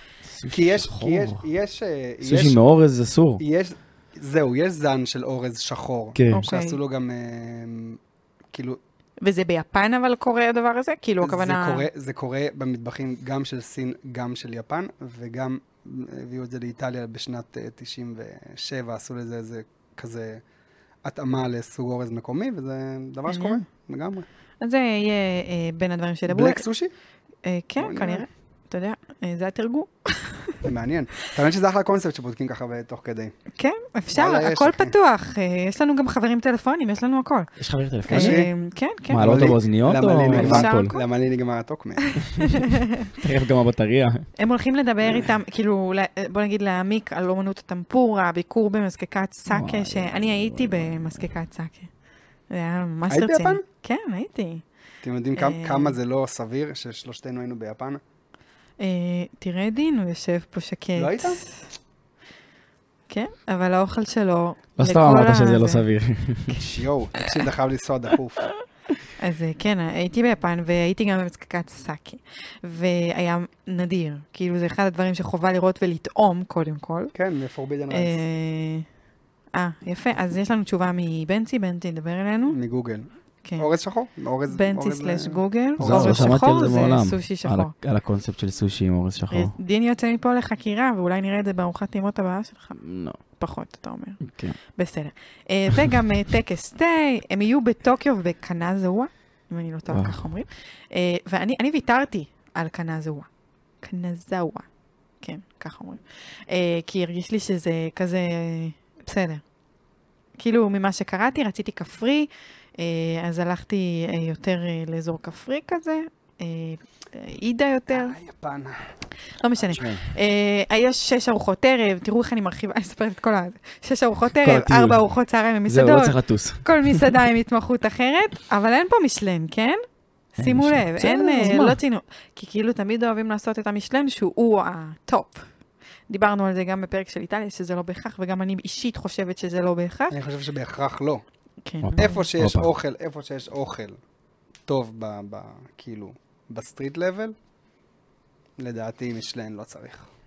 כי יש, כי שחור. יש, יש, אה, סושי יש- אה, מאורז אסור. יש, זהו, יש זן של אורז שחור. כן. אוקיי. שעשו לו גם, אה, כאילו, וזה ביפן אבל קורה הדבר הזה? כאילו, הכוונה... זה קורה, זה קורה במטבחים גם של סין, גם של יפן, וגם הביאו את זה לאיטליה בשנת אה, 97, עשו לזה איזה כזה התאמה לסוג אורז מקומי, וזה דבר שקורה מעניין. לגמרי. אז זה יהיה אה, בין הדברים שידברו. בלק סושי? אה, בוא כן, נראה. כנראה. אתה יודע, אה, זה התרגום. זה מעניין. האמת שזה אחלה קונספט שבודקים ככה בתוך כדי. כן, אפשר, וואלה, יש, הכל אחי. פתוח. אה, יש לנו גם חברים טלפונים, יש לנו הכל. יש חבר אה, טלפונים? קשה. כן, כן. מה, לא אותו באוזניות למה או לי נגמר? רמקול? אפשר? למה לי נגמר הטוקמן? תכף גם הבטריה. הם הולכים לדבר איתם, כאילו, ל- בוא נגיד להעמיק על אומנות הטמפורה, ביקור במזקקת סאקה, וואי, שאני וואי, הייתי וואי, וואי. במזקקת סאקה. זה היה ממש היית רציני. ביפן? כן, הייתי. אתם יודעים אה. כמה- כמה זה לא סביר ששלושתנו היינו ביפן? אה, תראה דין, הוא יושב פה שקט. לא היית? כן, אבל האוכל שלו... לא לכל סתם אמרת שזה הזה. לא סביר. יואו, תקשיב, אתה חייב לנסוע דחוף. אז אה, כן, הייתי ביפן והייתי גם במזקקת סאקה. והיה נדיר. כאילו, זה אחד הדברים שחובה לראות ולטעום, קודם כל. כן, מפורבידן רייס. אה, אה, יפה. אז יש לנו תשובה מבנצי, בנצי ידבר אלינו. מגוגל. כן. Mm. אורז שחור? אורז... בנצי אורז סלאש ל- גוגל, זהו, לא אורז שמעתי על שחור זה זה מעולם. סושי על שחור. אה, ה- על הקונספט של סושי עם אורז שחור. דין יוצא מפה לחקירה, ואולי נראה את זה בארוחת טעימות הבאה שלך. לא, פחות, אתה אומר. כן. בסדר. אה, וגם אה, טקס תה, הם יהיו בטוקיו ובקנזווה, אם אני לא טועה, וואו. כך אומרים. אה, ואני אני ויתרתי על קנזווה. קנזווה. כן, ככה אומרים. אה, כי הרגיש לי שזה כזה, בסדר. כאילו, ממה שקראתי, רציתי כפרי, אה, אז הלכתי אה, יותר אה, לאזור כפרי כזה, אה, אה, עידה יותר, אה, יפן. לא משנה. תשמעי, אה, יש שש ארוחות ערב, תראו איך אני מרחיבה, אני מספרת את כל ה... שש ארוחות ערב, הטיול. ארבע ארוחות צהריים זהו, לא במסעדות, צריך לטוס. כל מסעדה עם התמחות אחרת, אבל אין פה משלן, כן? אין שימו משלן. לב, בסדר, אין, אז אה, מה? לא ציינו, כי כאילו תמיד אוהבים לעשות את המשלן שהוא הטופ. דיברנו על זה גם בפרק של איטליה, שזה לא בהכרח, וגם אני אישית חושבת שזה לא בהכרח. אני חושב שבהכרח לא. כן. הופה. איפה שיש הופה. אוכל, איפה שיש אוכל טוב, ב- ב- כאילו, בסטריט לבל, לדעתי משלן לא צריך.